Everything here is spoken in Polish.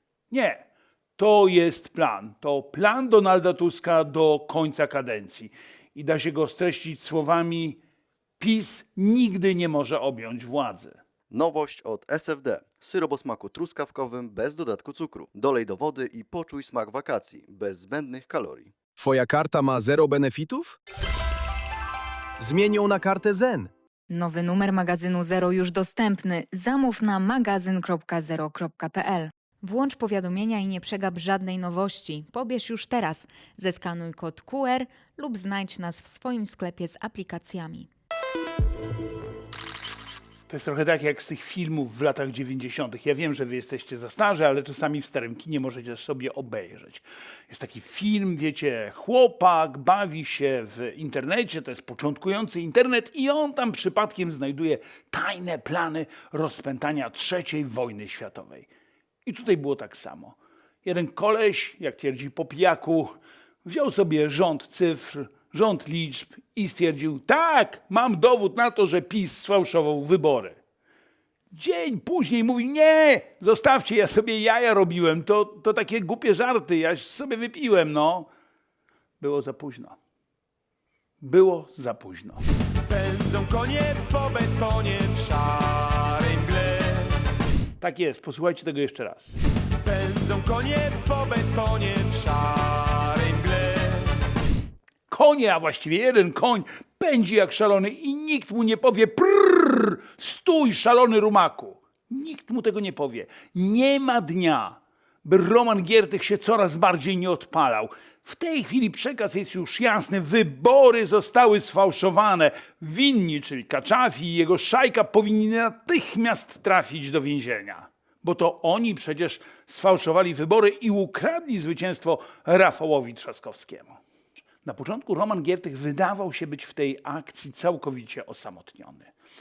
Nie. To jest plan. To plan Donalda Tuska do końca kadencji. I da się go streścić słowami: PiS nigdy nie może objąć władzy. Nowość od SFD. Syrop o smaku truskawkowym bez dodatku cukru. Dolej do wody i poczuj smak wakacji bez zbędnych kalorii. Twoja karta ma zero benefitów? Zmień ją na kartę Zen. Nowy numer magazynu Zero już dostępny. Zamów na magazyn.zero.pl. Włącz powiadomienia i nie przegap żadnej nowości. Pobierz już teraz. Zeskanuj kod QR lub znajdź nas w swoim sklepie z aplikacjami. To jest trochę tak jak z tych filmów w latach 90. Ja wiem, że wy jesteście za starzy, ale czasami w starym kinie możecie sobie obejrzeć. Jest taki film, wiecie, chłopak bawi się w internecie, to jest początkujący internet i on tam przypadkiem znajduje tajne plany rozpętania III wojny światowej. I tutaj było tak samo. Jeden koleś, jak twierdzi po pijaku, wziął sobie rząd cyfr, rząd liczb i stwierdził: Tak, mam dowód na to, że PiS sfałszował wybory. Dzień później mówi: Nie, zostawcie, ja sobie jaja robiłem. To, to takie głupie żarty, ja sobie wypiłem, no. Było za późno. Było za późno. Pędzą konie po betonie w szarej mgle. Tak jest, posłuchajcie tego jeszcze raz. Pędzą konie po betonie w szarej mgle. konie, a właściwie jeden koń, pędzi jak szalony i nikt mu nie powie prrr, stój szalony rumaku. Nikt mu tego nie powie. Nie ma dnia, by Roman Giertych się coraz bardziej nie odpalał. W tej chwili przekaz jest już jasny. Wybory zostały sfałszowane. Winni, czyli Kaczafi i jego szajka powinni natychmiast trafić do więzienia. Bo to oni przecież sfałszowali wybory i ukradli zwycięstwo Rafałowi Trzaskowskiemu. Na początku Roman Giertych wydawał się być w tej akcji całkowicie osamotniony.